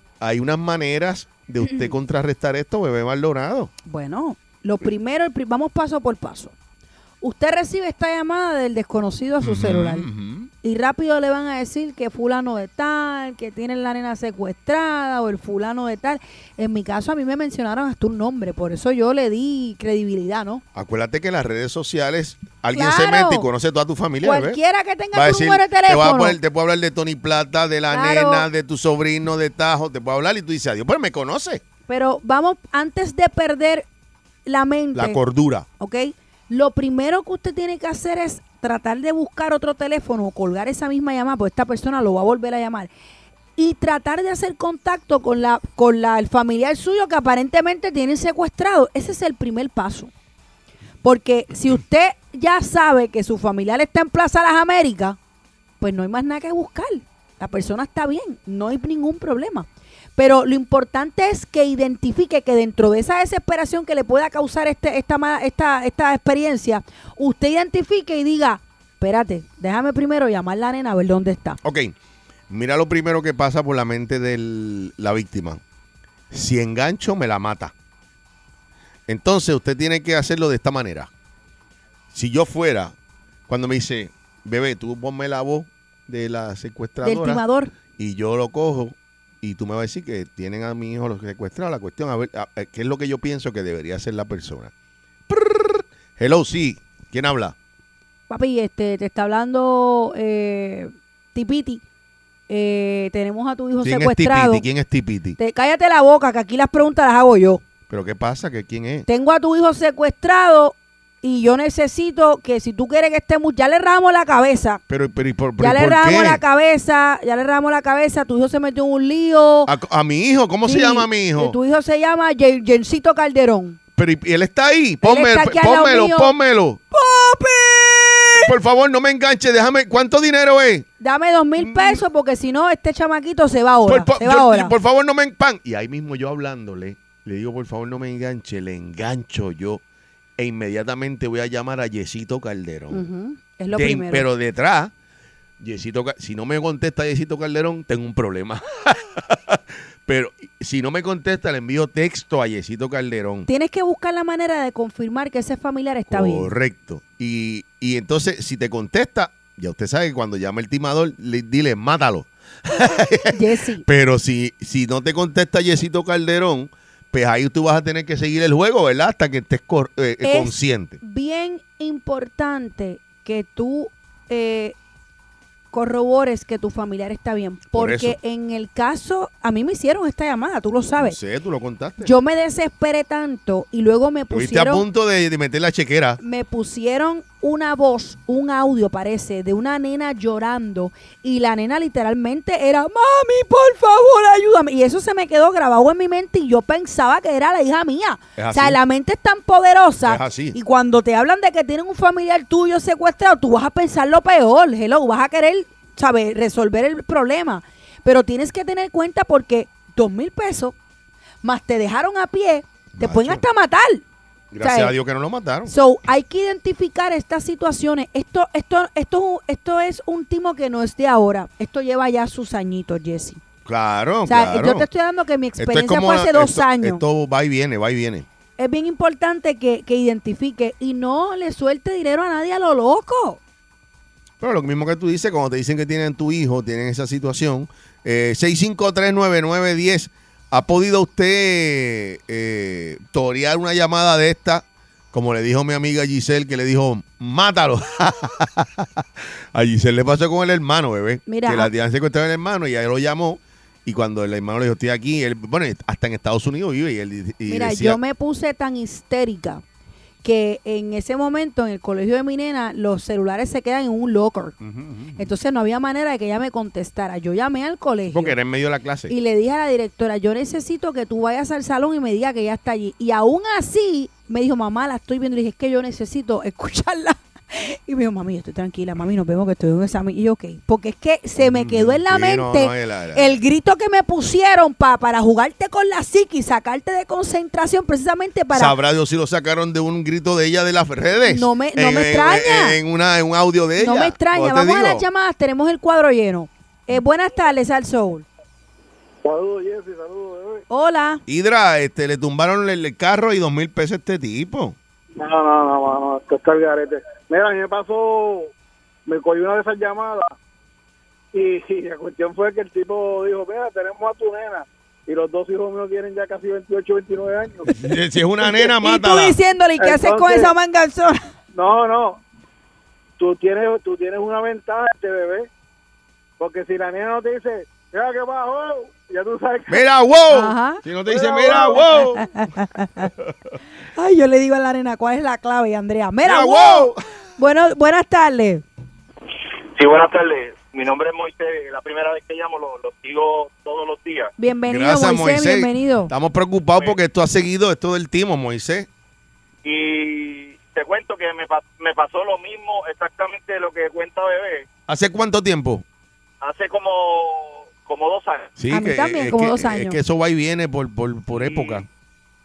hay unas maneras de usted contrarrestar esto, bebé Maldonado. Bueno, lo primero, el pri- vamos paso por paso. Usted recibe esta llamada del desconocido a su celular y rápido le van a decir que fulano de tal, que tienen la nena secuestrada o el fulano de tal. En mi caso a mí me mencionaron hasta un nombre, por eso yo le di credibilidad, ¿no? Acuérdate que en las redes sociales alguien se Claro. mete y conoce a toda tu familia. bebé. Cualquiera que tenga Va a tu decir, número de Te, voy a teléfono. poner- te puedo hablar de Tony Plata, de la Claro. nena, de tu sobrino, de Tajo, te puedo hablar y tú dices, adiós, pero me conoce. Pero vamos, antes de perder la mente. La cordura. ¿ok? Lo primero que usted tiene que hacer es tratar de buscar otro teléfono o colgar esa misma llamada, porque esta persona lo va a volver a llamar. y tratar de hacer contacto con la con la el familiar suyo que aparentemente tienen secuestrado. Ese es el primer paso. Porque si usted ya sabe que su familiar está en Plaza Las Américas, pues no hay más nada que buscar. La persona está bien, no hay ningún problema. Pero lo importante es que identifique que dentro de esa desesperación que le pueda causar este, esta, ma- esta, esta experiencia, usted identifique y diga, espérate, déjame primero llamar a la nena a ver dónde está. Ok, mira lo primero que pasa por la mente de la víctima. Si engancho, me la mata. Entonces usted tiene que hacerlo de esta manera. Si yo fuera, cuando me dice, bebé, tú ponme la voz de la secuestradora. Del timador. Y yo lo cojo y tú me vas a decir que tienen a mi hijo los secuestrados. La cuestión, a ver, a- a- ¿qué es lo que yo pienso que debería hacer la persona? Prrr. Hello, sí. ¿Quién habla? Papi, este, te está hablando eh, Tipiti. Eh, tenemos a tu hijo ¿Quién es secuestrado. Tipiti? ¿Quién es Tipiti? Te- cállate la boca, que aquí las preguntas las hago yo. ¿Pero qué pasa? ¿Que ¿Quién es? Tengo a tu hijo secuestrado y yo necesito que si tú quieres que estemos, ya le ramos la cabeza. Pero, pero, ¿y por, ya pero le por ramos qué? la cabeza, ya le ramos la cabeza, tu hijo se metió en un lío. A, a mi hijo, Ah, ¿cómo Sí, eh, se llama mi hijo? Tu hijo se llama Jen- Jencito Calderón. Pero y, y él está ahí, Ponme- está aquí al lado pónmelo, mío. pónmelo. Por favor, no me enganche, déjame, ¿cuánto dinero es? Dame dos mil pesos porque si no, este chamaquito se va ahora. Mm. Por, fa- se va yo- ahora. por favor, no me enpan. Y ahí mismo yo hablándole, le digo, por favor, no me enganche, le engancho yo. E inmediatamente voy a llamar a Yesito Calderón. Ujú, Es lo Ten- primero. Pero detrás, Yesito, Ca- si no me contesta Yesito Calderón, tengo un problema. pero si no me contesta, le envío texto a Yesito Calderón. Tienes que buscar la manera de confirmar que ese familiar está bien. Correcto. Y, y entonces, si te contesta, ya usted sabe que cuando llama el timador, le- dile, mátalo. Jessy. Pero si, si no te contesta Yesito Calderón, pues ahí tú vas a tener que seguir el juego, ¿verdad? Hasta que estés cor- eh, eh, Es- consciente. Bien importante que tú eh, corrobores que tu familiar está bien. Por Porque eso. en el caso, a mí me hicieron esta llamada, tú lo No sabes. sé, tú lo contaste. Yo me desesperé tanto y luego me Estuviste a pusieron punto de, de meter la chequera. me pusieron una voz, un audio parece, de una nena llorando y la nena literalmente era, mami, por favor, ayúdame. Y eso se me quedó grabado en mi mente y yo pensaba que era la hija mía. Es O sea, así. la mente es tan poderosa. Es así. Y cuando te hablan de que tienen un familiar tuyo secuestrado, tú vas a pensar lo peor, hello, vas a querer, ¿sabes?, resolver el problema. Pero tienes que tener cuenta porque dos mil pesos más te dejaron a pie, te Macho. pueden hasta matar. Gracias ¿Sabes? a Dios que no lo mataron. eh, So, hay que identificar estas situaciones. Esto, esto, esto, esto es un timo que no es de ahora. Esto lleva ya sus añitos, Jesse. claro, o sea, claro. yo te estoy dando que mi Esto es experiencia como fue una- hace dos esto- años. Esto va y viene, va y viene. Es bien importante que, que identifique y no le suelte dinero a nadie a lo loco. Pero lo mismo que tú dices, cuando te dicen que tienen tu hijo, tienen esa situación, eh, 6539910, ¿ha podido usted eh, torear una llamada de esta? Como le dijo mi amiga Giselle, que le dijo, mátalo. a Giselle le pasó con el hermano, bebé. Mira. Que la tía secuestrado el hermano y ella lo llamó. Y cuando el hermano le dijo, estoy aquí, él, bueno, hasta en Estados Unidos vive. Y él y Mira, decía, yo me puse tan histérica que en ese momento en el colegio de mi nena los celulares se quedan en un locker. Entonces no había manera de que ella me contestara. Yo llamé al colegio. Porque era en medio de la clase. Y le dije a la directora, yo necesito que tú vayas al salón y me diga que ya está allí. Y aún así, me dijo, mamá, la estoy viendo. Le dije, es que yo necesito escucharla. Y me dijo, mami, yo estoy tranquila, mami, nos vemos que estoy en un examen. Y yo, ok, porque es que se me quedó en la Mm, sí, mente no, no, el- el- el grito que me pusieron pa- para jugarte con la psique y sacarte de concentración precisamente para... Sabrá Dios si lo sacaron de un grito de ella de las redes. No me- no En- me en- extraña. En, una, en un audio de ella. no me extraña, ¿Cómo te vamos a digo? las llamadas, tenemos el cuadro lleno. Eh, buenas tardes, Al Soul. Saludos, Jesse, saludos, bebé. Hola. Hidra, este, le tumbaron el, el carro y dos mil pesos a este tipo. No, no, no, no, no, esto está el garete. Mira, a mí me pasó, me cogí una de esas llamadas y, y la cuestión fue que el tipo dijo, mira, tenemos a tu nena y los dos hijos míos tienen ya casi 28, 29 años. Si es una nena, Y tú mátala. diciéndole, ¿y qué haces con Entonces- esa manganzona? No, no, tú tienes, tú tienes una ventaja, este bebé, porque si la nena no te dice, mira, ¿qué pasó? Ya tú sabes que... Mira, wow. Ajá. Si no te dice, Mira, mira, wow. Ay, yo le digo a la arena, ¿cuál es la clave, Andrea? Mira, Mira, wow. wow. Bueno, buenas tardes. Eh, Sí, buenas tardes. Mi nombre es Moisés, es la primera vez que llamo, lo, lo sigo todos los días. Bienvenido, Gracias, Moisés, Moisés. bienvenido. Estamos preocupados porque esto ha seguido esto del timo, Moisés. Y te cuento que me, pa- me pasó lo mismo exactamente lo que cuenta Bebé ¿Hace cuánto tiempo? hace como, como dos años. Sí, A mí también, como que- dos es años. que eso va y viene por, por, por época.